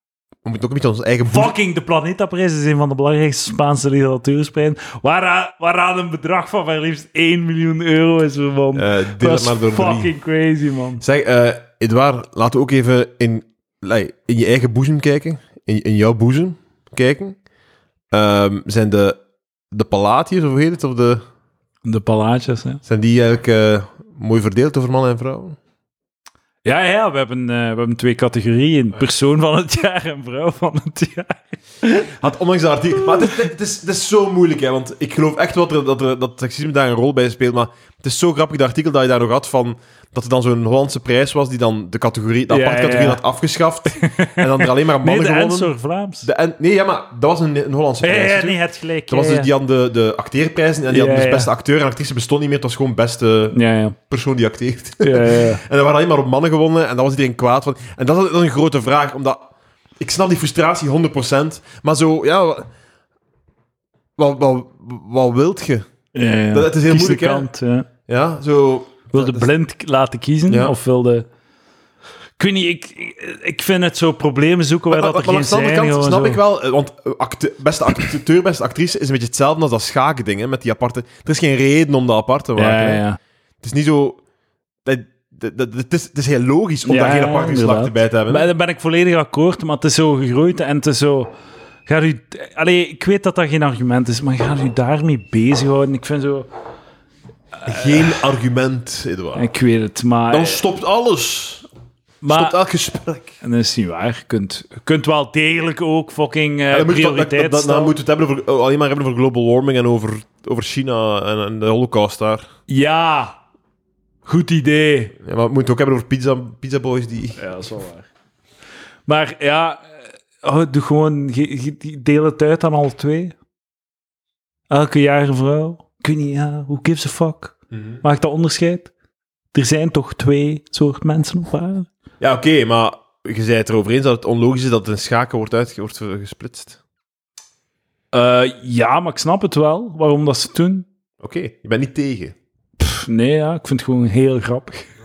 we moeten ook een beetje onze eigen... boer- Fucking de Planetaprijs is een van de belangrijkste Spaanse literatuursprijzen, waara- waaraan een bedrag van maar liefst 1 miljoen euro is verbonden. eh deel dat het is maar door drie. fucking crazy, man. Zeg, eh Edouard, laten we ook even in, like, in je eigen boezem kijken. In, in jouw boezem kijken. Ehm, zijn de, de palatiers, of hoe heet het? Of de, De palaatjes, hè. zijn die eigenlijk eh, mooi verdeeld over mannen en vrouwen? Ja, ja, we hebben, eh, we hebben twee categorieën. Eh. Persoon van het jaar en vrouw van het jaar. Had ondanks dat artikel... Maar het is, het is, het is zo moeilijk, hè. Want ik geloof echt wel dat, er- dat, er- dat seksisme daar een rol bij speelt. Maar het is zo grappig, dat artikel dat je daar nog had van... Dat er dan zo'n Hollandse prijs was die dan de categorie... De Ja, aparte categorie ja. had afgeschaft. en dan er alleen maar Nee, mannen de gewonnen. Ensor Vlaams. De en- nee, ja, maar dat was een, een Hollandse Ja, ja, prijs. ja, natuurlijk. nee, het gelijk. Dat was ja, dus die aan de, de acteerprijzen en die Ja, hadden dus ja. beste acteur en actrice bestond niet meer. Het was gewoon beste ja. Ja, persoon die acteert. ja. ja, ja. En er waren alleen maar op mannen gewonnen en daar was iedereen kwaad van. En dat is dat is een grote vraag, omdat ik snap die frustratie 100%, maar zo, ja, wa- wat, wat, wat wilt je? Ja, ja. Dat- het is heel Kies de moeilijk, hè? kant, ja. Ja, zo. Wilde Dat is- blind k- laten kiezen? Ja. Of wilde... Ik weet niet, ik, ik- ik vind het zo problemen zoeken waar Maar- dat er maar geen langs de andere zijn. kant gewoon snap zo. ik wel, eh, want eh, acte- beste acteur, beste actrice is een beetje hetzelfde als dat schaakding, hè, met die aparte... Er is geen reden om dat apart te maken. Ja, hè. ja, ja. Het is niet zo... dat- dat- dat- Het is, het is heel logisch om Ja, daar geen aparte inderdaad. geslachten bij te hebben. Maar daar ben ik volledig akkoord, maar het is zo gegroeid en het is zo... Gaat u, allee, ik weet dat dat geen argument is, maar gaat u daarmee bezighouden? Ik vind zo... eh, Geen argument, Edouard. Ik weet het, maar... Dan stopt alles. maar stopt elk gesprek. en dat is niet waar. Je kunt, je kunt wel degelijk ook fucking eh dan moet je toch- prioriteit dan- dan- dan stellen. moeten we het hebben over, oh, alleen maar hebben over global warming en over, over China en, en de holocaust daar. Ja, goed idee. Ja, maar we moeten het ook hebben over pizza, pizza boys die... Ja, dat is wel waar. Maar ja, eh, oh, doe gewoon, ge- ge- deel het uit aan alle twee. Elke jaar een vrouw. Ik weet niet, ja, who gives a fuck? Maakt dat onderscheid? Er zijn toch twee soort mensen op aarde? Ja, oké, maar je zei het erover eens dat het onlogisch is dat het in schaken wordt, uitge- wordt gesplitst. Eh, ja, maar ik snap het wel, waarom dat ze het doen. Oké, je bent niet tegen. Pff, nee, ja, ik vind het gewoon heel grappig.